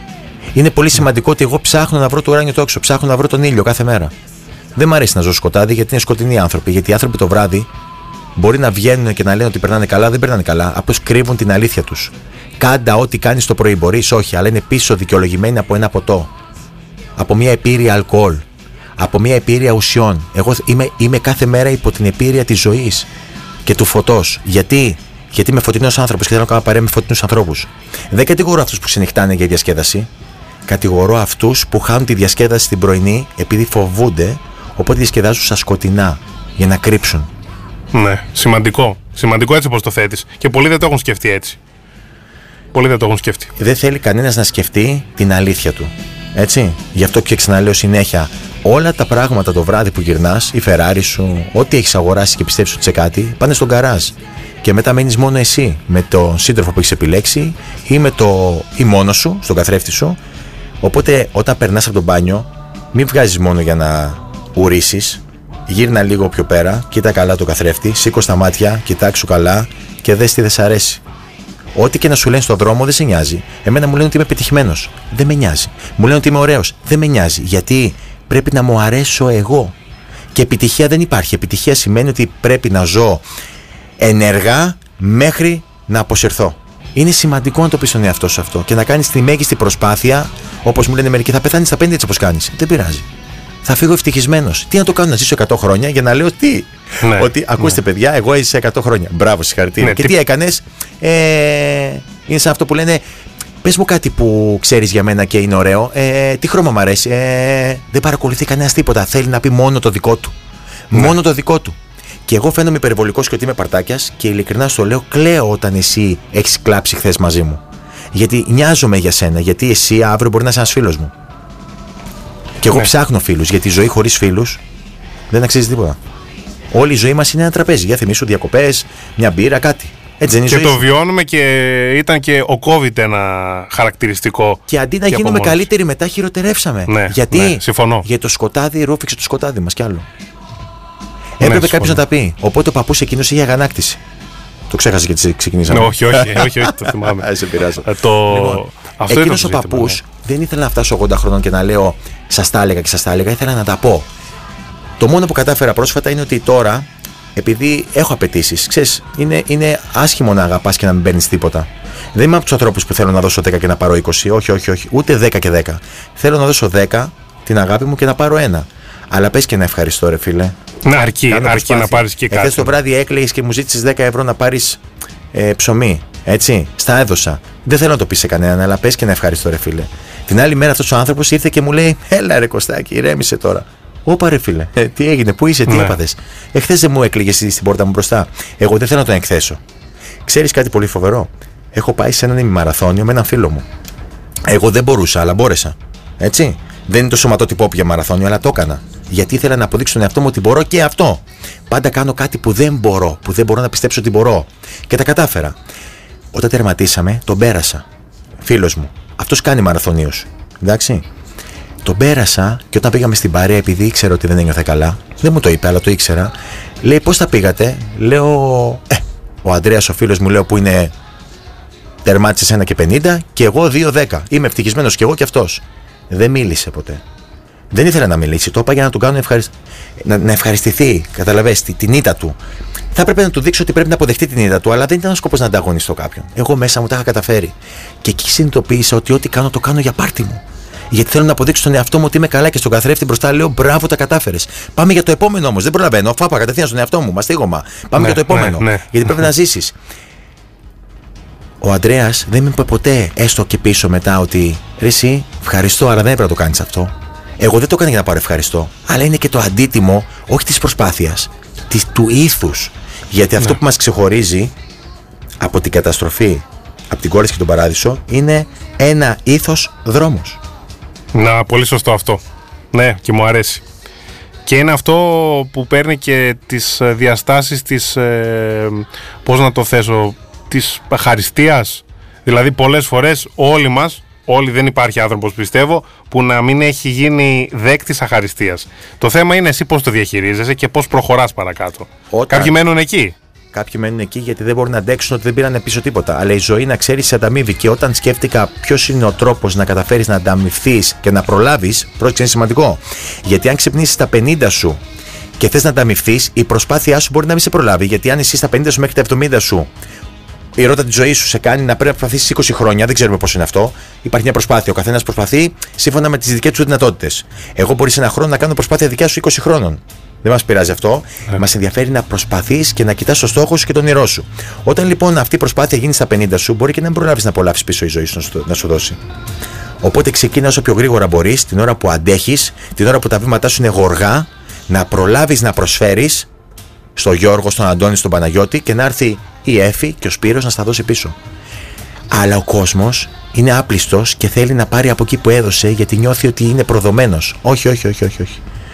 Είναι πολύ σημαντικό ότι εγώ ψάχνω να βρω το ουράνιο τόξο, ψάχνω να βρω τον ήλιο κάθε μέρα. Δεν μου αρέσει να ζω σκοτάδι γιατί είναι σκοτεινοί άνθρωποι. Γιατί οι άνθρωποι το βράδυ μπορεί να βγαίνουν και να λένε ότι περνάνε καλά, δεν περνάνε καλά. Απλώς κρύβουν την αλήθεια τους. Κάντα ό,τι κάνεις το πρωί, μπορείς, όχι, αλλά είναι πίσω δικαιολογημένοι από ένα ποτό. Από μια επίρρεια αλκοόλ. Από μια επίρρεια ουσιών. Εγώ είμαι, είμαι κάθε μέρα υπό την επίρρεια της ζωής και του φωτός. Γιατί; Γιατί είμαι φωτεινό άνθρωπος και θέλω να κάνω παρέα με φωτεινούς ανθρώπους. Δεν κατηγορώ αυτούς που ξενυχτάνε για διασκέδαση. Κατηγορώ αυτούς που χάνουν τη διασκέδαση την πρωινή επειδή φοβούνται, οπότε διασκεδάζουν στα σκοτεινά για να κρύψουν. Ναι, σημαντικό. Σημαντικό έτσι όπως το θέτεις. Και πολλοί δεν το έχουν σκεφτεί έτσι. Πολλοί δεν το έχουν σκεφτεί. δεν θέλει κανένας να σκεφτεί την αλήθεια του. Έτσι. Γι' αυτό και ξαναλέω συνέχεια, όλα τα πράγματα το βράδυ που γυρνάς, η Ferrari σου, ό,τι έχεις αγοράσει και πιστεύει ότι σε κάτι, πάνε στον καράζ. Και μετά μένεις μόνο εσύ με τον σύντροφο που έχεις επιλέξει ή, με το, ή μόνος σου, στον καθρέφτη σου. Οπότε όταν περνάς από το μπάνιο, μην βγάζεις μόνο για να ουρήσει. Γύρνα λίγο πιο πέρα, κοίτα καλά το καθρέφτη, σήκω στα μάτια, κοιτάξου καλά και δες τι δεν σ' αρέσει. Ό,τι και να σου λένε στον δρόμο δεν σε νοιάζει. Εμένα μου λένε ότι είμαι πετυχημένος. Δεν με νοιάζει. Μου λένε ότι είμαι ωραίος. Δεν με νοιάζει. Γιατί πρέπει να μου αρέσω εγώ. Και επιτυχία δεν υπάρχει. Επιτυχία σημαίνει ότι πρέπει να ζω ενεργά μέχρι να αποσυρθώ. Είναι σημαντικό να το πεις στον εαυτό σου αυτό και να κάνεις τη μέγιστη προσπάθεια, όπως μου λένε μερικοί, θα πεθάνεις στα 50 έτσι όπως κάνεις. Δεν πειράζει. Θα φύγω ευτυχισμένος. Τι να το κάνω, να ζήσω 100 χρόνια για να λέω τι. Ναι, ότι ακούστε, παιδιά, εγώ έζησα 100 χρόνια. Μπράβο, συγχαρητήρια. Ναι, και τι- τι έκανες, ε, είναι σαν αυτό που λένε. Πες μου κάτι που ξέρεις για μένα και είναι ωραίο. Ε, τι χρώμα μου αρέσει; Ε, δεν παρακολουθεί κανένας τίποτα. Θέλει να πει μόνο το δικό του. Μόνο το δικό του. Και εγώ φαίνομαι υπερβολικός και ότι είμαι παρτάκιας και ειλικρινά στο λέω, κλαίω όταν εσύ έχεις κλάψει χθες μαζί μου. Γιατί νοιάζομαι για σένα, γιατί εσύ αύριο μπορεί να είσαι ένας φίλος μου. Και εγώ Ναι. ψάχνω φίλους, γιατί η ζωή χωρίς φίλους δεν αξίζει τίποτα. Όλη η ζωή μας είναι ένα τραπέζι. Για θυμίσου διακοπές, μια μπύρα, κάτι. Έτσι δεν είναι η Και ζωή. το σου. βιώνουμε και ήταν και ο COVID ένα χαρακτηριστικό. Και αντί να και από γίνουμε μόνος του. καλύτεροι, μετά χειροτερεύσαμε. Ναι, γιατί ναι, συμφωνώ. γιατί το σκοτάδι ρούφηξε το σκοτάδι μας κι άλλο. Ναι, Έπρεπε συμφωνώ. κάποιος να τα πει. Οπότε ο παππούς εκείνος είχε αγανάκτηση. Το ξέχασε γιατί ξεκινήσαμε. Ναι, όχι, όχι, όχι, όχι, το θυμάμαι. Α, σε πειράζω. Ε, το... Λοιπόν, Αυτό Εκείνος ήταν ο το ζήτημα, παππούς ναι. δεν ήθελα να φτάσω 80 χρόνων και να λέω Σας τα έλεγα και σας τα έλεγα. Ήθελα να τα πω. Το μόνο που κατάφερα πρόσφατα είναι ότι τώρα, επειδή έχω απαιτήσεις, ξέρεις, είναι, είναι άσχημο να αγαπάς και να μην παίρνεις τίποτα. Δεν είμαι από τους ανθρώπους που θέλω να δώσω 10 και να πάρω 20. Όχι, όχι, όχι. Ούτε 10 και 10. Θέλω να δώσω 10 την αγάπη μου και να πάρω ένα. Αλλά πες και να ευχαριστώ, ρε φίλε. Να αρκεί, Κάνω αρκεί να προσπάθεια. πάρεις και Εχθές κάτι. το βράδυ έκλαιγες και μου ζήτησες 10 ευρώ να πάρεις ε, ψωμί. Έτσι, στα έδωσα. Δεν θέλω να το πεις σε κανέναν, αλλά πες και να ευχαριστώ, ρε φίλε. Την άλλη μέρα αυτός ο άνθρωπος ήρθε και μου λέει: Έλα, ρε Κωστάκη, ηρέμησε τώρα. Όπα, ρε φίλε, ε, τι έγινε, πού είσαι, τι Ναι. έπαθες. Εχθές δεν μου έκλειγε εσύ στην πόρτα μου μπροστά. Εγώ δεν θέλω να τον εκθέσω. Ξέρεις κάτι πολύ φοβερό; Έχω πάει σε έναν ημιμαραθώνιο με έναν φίλο μου. Εγώ δεν μπορούσα, αλλά μπόρεσα. Έτσι. Δεν είναι το σωματότυπό για μαραθώνιο, αλλά το έκανα. Γιατί ήθελα να αποδείξω τον εαυτό μου ότι μπορώ και αυτό. Πάντα κάνω κάτι που δεν μπορώ, που δεν μπορώ να πιστέψω ότι μπορώ. Και τα κατάφερα. Όταν τερματίσαμε, τον πέρασα. Φίλος μου. Αυτός κάνει μαραθωνίου. Εντάξει. Τον πέρασα και όταν πήγαμε στην παρέα, επειδή ήξερα ότι δεν ένιωθε καλά, δεν μου το είπε, αλλά το ήξερα. Λέει, πώς τα πήγατε; Λέω, Ε, ο Αντρέα, ο φίλος μου, λέω που είναι τερμάτισες 1 και 50 και εγώ 2-10. Είμαι ευτυχισμένος και εγώ και αυτός. Δεν μίλησε ποτέ. Δεν ήθελα να μιλήσει. Το είπα για να του κάνω ευχαρισ... να, να ευχαριστηθεί. Καταλαβες τη- την ήττα του. Θα έπρεπε να του δείξω ότι πρέπει να αποδεχτεί την ήττα του, αλλά δεν ήταν ο σκοπός να ανταγωνιστώ κάποιον. Εγώ μέσα μου τα είχα καταφέρει. Και εκεί συνειδητοποίησα ότι ό,τι κάνω το κάνω για πάρτι μου. Γιατί θέλω να αποδείξω στον εαυτό μου ότι είμαι καλά και στον καθρέφτη μπροστά λέω μπράβο, τα κατάφερες. Πάμε για το επόμενο όμως. Δεν προλαβαίνω. Φάπα κατευθείαν στον εαυτό μου. Μαστίγωμα. Πάμε Ναι, για το επόμενο. ναι, ναι. Γιατί πρέπει να ζήσεις. Ο Αντρέας δεν με είπε ποτέ, έστω και πίσω μετά, ότι ρε, εσύ, ευχαριστώ, αλλά δεν έπρεπε να το κάνεις αυτό. Εγώ δεν το έκανα για να πάρω ευχαριστώ. Αλλά είναι και το αντίτιμο, όχι της προσπάθειας, του ήθους. Γιατί αυτό που μας ξεχωρίζει από την καταστροφή, από την κόρη και τον παράδεισο, είναι ένα ήθος δρόμος. Να, πολύ σωστό αυτό. Ναι, και μου αρέσει. Και είναι αυτό που παίρνει και τις ε, διαστάσεις της, ε, πώς να το θέσω, της χαριστίας. Δηλαδή πολλές φορές όλοι μας, όλοι δεν υπάρχει άνθρωπος πιστεύω, που να μην έχει γίνει δέκτης αχαριστίας. Το θέμα είναι εσύ πώς το διαχειρίζεσαι και πώς προχωράς παρακάτω. Όταν- Κάποιοι μένουν εκεί. Κάποιοι μένουν εκεί γιατί δεν μπορούν να αντέξουν ότι δεν πήραν πίσω τίποτα. Αλλά η ζωή να ξέρεις σε ανταμείβει. Και όταν σκέφτηκα ποιος είναι ο τρόπος να καταφέρεις να ανταμυφθείς και να προλάβεις, πρόσεξε είναι σημαντικό. Γιατί αν ξυπνήσεις τα 50 σου και θες να ανταμυφθείς, η προσπάθειά σου μπορεί να μην σε προλάβει. Γιατί αν εσύ στα 50 σου μέχρι τα 70 σου η ρότα της ζωής σου σε κάνει να πρέπει να προσπαθήσεις 20 χρόνια, δεν ξέρουμε πώς είναι αυτό. Υπάρχει μια προσπάθεια. Ο καθένας προσπαθεί σύμφωνα με τις δικές του δυνατότητες. Εγώ μπορείς σε ένα χρόνο να κάνω προσπάθεια δικιά σου 20 χρόνων. Δεν μας πειράζει αυτό. Μας ενδιαφέρει να προσπαθείς και να κοιτάς το στόχο σου και τον όνειρό σου. Όταν λοιπόν αυτή η προσπάθεια γίνει στα 50 σου, μπορεί και να μην προλάβεις να απολαύσεις πίσω η ζωή σου να σου, να σου δώσει. Οπότε ξεκίνα όσο πιο γρήγορα μπορείς, την ώρα που αντέχεις, την ώρα που τα βήματά σου είναι γοργά, να προλάβεις να προσφέρεις στο Γιώργο, στον Αντώνη, στον Παναγιώτη και να έρθει η Εφη και ο Σπύρος να στα δώσει πίσω. Αλλά ο κόσμος είναι άπλιστος και θέλει να πάρει από εκεί που έδωσε γιατί νιώθει ότι είναι προδομένος. Όχι, όχι, όχι, όχι, όχι.